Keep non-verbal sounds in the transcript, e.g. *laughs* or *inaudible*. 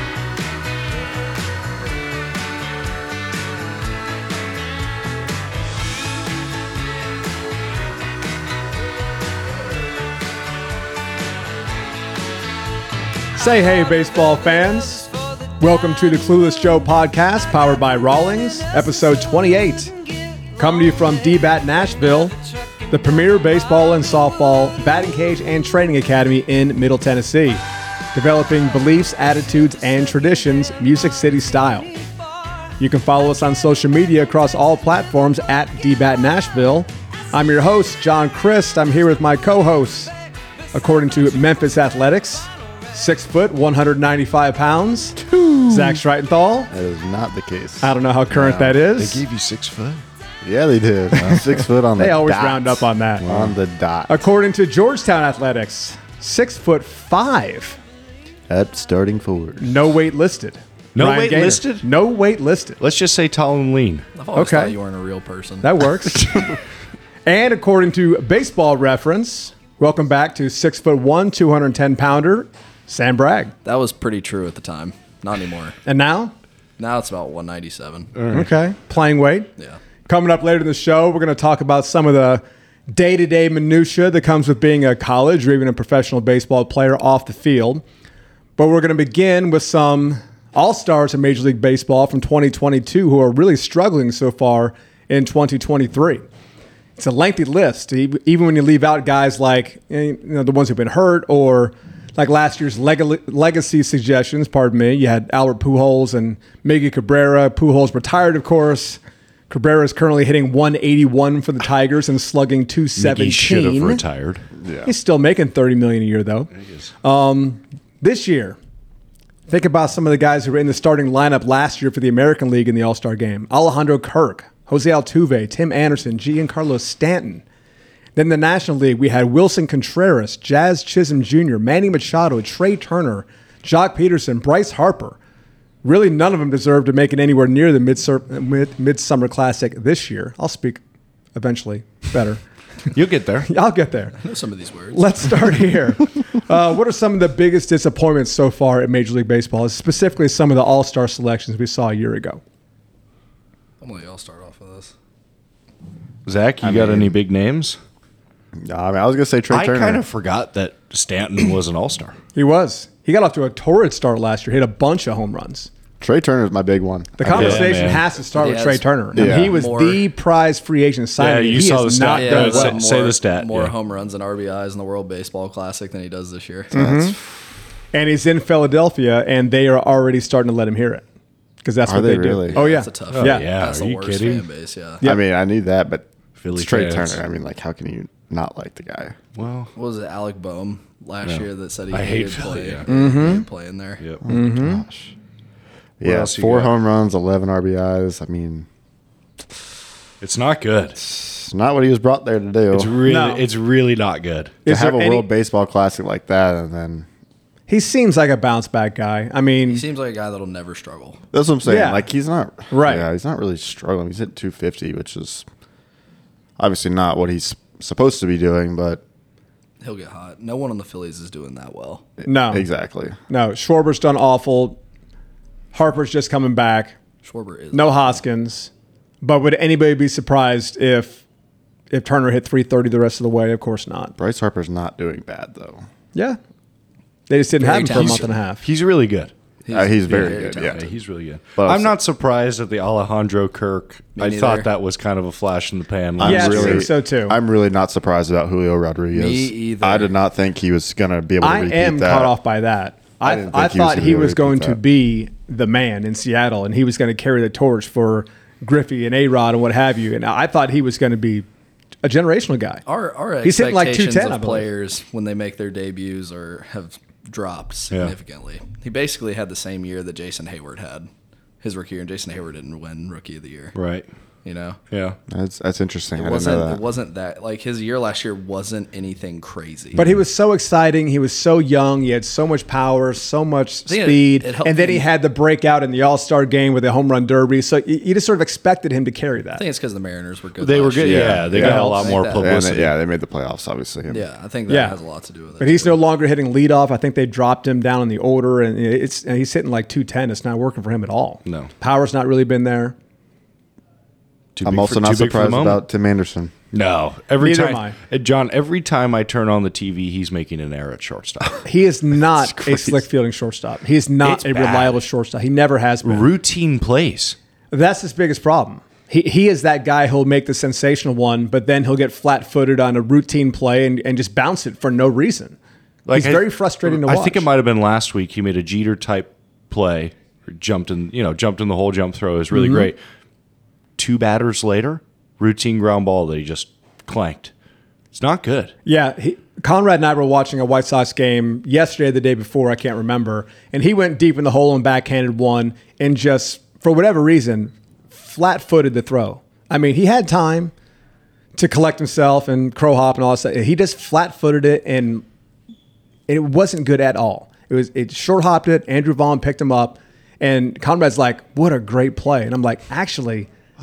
Say hey, baseball fans. Welcome to the Clueless Joe podcast, powered by Rawlings, episode 28. Coming to you from DBAT Nashville, the premier baseball and softball batting cage and training academy in Middle Tennessee, developing beliefs, attitudes, and traditions, Music City style. You can follow us on social media across all platforms at DBAT Nashville. I'm your host, John Christ. I'm here with my co hosts, according to Memphis Athletics, six foot, 195 pounds, Zach Streitenthal. That is not the case. I don't know how current that is. They gave you six foot. Yeah, they did. *laughs* Six foot on the They always dot. round up on that. On the dot. According to Georgetown Athletics, six foot five, Up starting forward. no weight listed. No weight listed? No weight listed. Let's just say tall and lean. I've always Okay. thought you weren't a real person. That *laughs* works. and according to Baseball Reference, welcome back to six foot one, 210 pounder, Sam Bragg. that was pretty true at the time. Not anymore. And now, Now it's about 197. okay, playing weight. Yeah. Coming up later in the show, we're going to talk about some of the day to day minutia that comes with being a college or even a professional baseball player off the field. But we're going to begin with some all stars in Major League Baseball from 2022 who are really struggling so far in 2023. It's a lengthy list, e- even when you leave out guys like eh, you know, the ones who've been hurt or like last year's leg- legacy suggestions. Pardon me. You had Albert Pujols and Miggy Cabrera. Pujols retired, of course. Cabrera is currently hitting 181 for the Tigers and slugging He should have 217. retired. Yeah. He's still making 30 million a year though Um, this year. Think about some of the guys who were in the starting lineup last year for the American League in the All Star game Alejandro Kirk, Jose Altuve, Tim Anderson, Giancarlo Stanton. Then the National League, we had Wilson Contreras, Jazz Chisholm Jr., Manny Machado, Trey Turner, Jock Peterson, Bryce Harper. Really, none of them deserve to make it anywhere near the midsur- mid- Midsummer Classic this year. I'll speak eventually better. *laughs* *laughs* You'll get there. I'll get there. I know some of these words. Let's start here. uh, what are some of the biggest disappointments so far at Major League Baseball, specifically some of the All Star selections we saw a year ago? I'm gonna let y'all start off with this. Zach, you I got mean, any big names? Nah, I, mean, I was going to say Trey I Turner. kind of forgot that Stanton was an all star. He was. He got off to a torrid start last year, hit a bunch of home runs. Trey Turner is my big one. The I did. conversation man. has to start with Yeah, Trey it's- Turner. I mean, Yeah. he was More- the prize free agent signing. you He saw is the not stat. done Yeah, he's well. Uh, say- got say the stat, More yeah. home runs and RBIs in the World Baseball Classic than he does this year. Mm-hmm. And he's in Philadelphia, and they are already starting to let him hear it because that's Are what they they, do. really? Oh yeah, That's a tough. Yeah. yeah. That's Are the you worst kidding? fan base. Yeah. I mean, I knew that, but Philly it's Trey fans. Turner. I mean, like, how can you not like the guy? Well, What was it? Alec Boehm last year that said he I hate hated Philly, play- yeah. Mm-hmm. hated playing there. yep. Gosh. Yeah, else you four got? home runs, 11 RBIs. I mean, It's not good. it's not what he was brought there to do. It's really, No. it's really not good. to Is have a there any- World Baseball Classic like that, and then he seems like a bounce back guy. I mean, He seems like a guy that'll never struggle. that's what I'm saying. Yeah. Like he's not Right. Yeah, he's not really struggling. He's hitting 250, which is obviously not what he's supposed to be doing, but He'll get hot. No one on the Phillies is doing that well. no, exactly. No, Schwarber's done awful. Harper's just coming back. Schwarber is No Hoskins. But would anybody be surprised if if Turner hit 330 the rest of the way? Of course not. Bryce Harper's not doing bad though. Yeah. They just didn't have Very him for a month talented. and a half. He's really good. Uh, he's very good, yeah. Yeah, he's really good. But I'm also- not surprised at the Alejandro Kirk. I neither. thought that was kind of a flash in the pan. I'm Yeah, I last think year. really so, too. I'm really not surprised about Julio Rodriguez. Me either. I did not think he was gonna be able to I repeat am that. caught off by that. I, I I, didn't think he was thought gonna he be able was to going do to that. be the man in Seattle and he was going to carry the torch for Griffey and A Rod and what have you. And I thought he was going to be a generational guy. Our our He's hitting like expectations 210, I of believe. players when they make their debuts or have dropped significantly. He basically had the same year that Jason Hayward had his rookie year, and Jason Hayward didn't win Rookie of the Year. Right. You know, Yeah. That's that's interesting. I didn't it know wasn't it that. wasn't that like his year last year wasn't anything crazy. But he was so exciting. He was so young. He had so much power, so much think it- speed. it helped and then he him- had the breakout in the All Star game with the home run derby. So you, you just sort of expected him to carry that. I think it's because the Mariners were good. They were last good. year. Yeah. they Yeah. got a lot Like more that. And, publicity. yeah, they made the playoffs, obviously. and- Yeah, I think that Yeah. has a lot to do with it. But he's no longer hitting leadoff. I think they dropped him down in the order, and it's and he's hitting like two ten. It's not working for him at all. No. power's not really been there. Too big I'm for- also too not big for the surprised moment. about Tim Anderson. No. Every Neither am time, Uh, John. Every time I turn on the TV, he's making an error at shortstop. He *laughs* is not That's a slick crazy. fielding shortstop. He is not It's a bad. reliable shortstop. He never has been. Routine plays. That's his biggest problem. He, he is that guy who'll make the sensational one, but then he'll get flat footed on a routine play and, and just bounce it for no reason. He's I- very frustrating to I watch. think it might have been last week. He made a Jeter type play, or jumped in, you know, jumped in the hole, jump throw is Mm-hmm. really great. Two batters later, routine ground ball that he just clanked. It's not good. Yeah, he, Conrad and I were watching a White Sox game yesterday, or the day before, I can't remember, and he went deep in the hole and backhanded one, and just for whatever reason, flat-footed the throw. I mean, he had time to collect himself and crow hop and all that. stuff. He just flat-footed it, and it wasn't good at all. It was it short hopped it. Andrew Vaughn picked him up, and Conrad's like, "What a great play!" And I'm like, "Actually,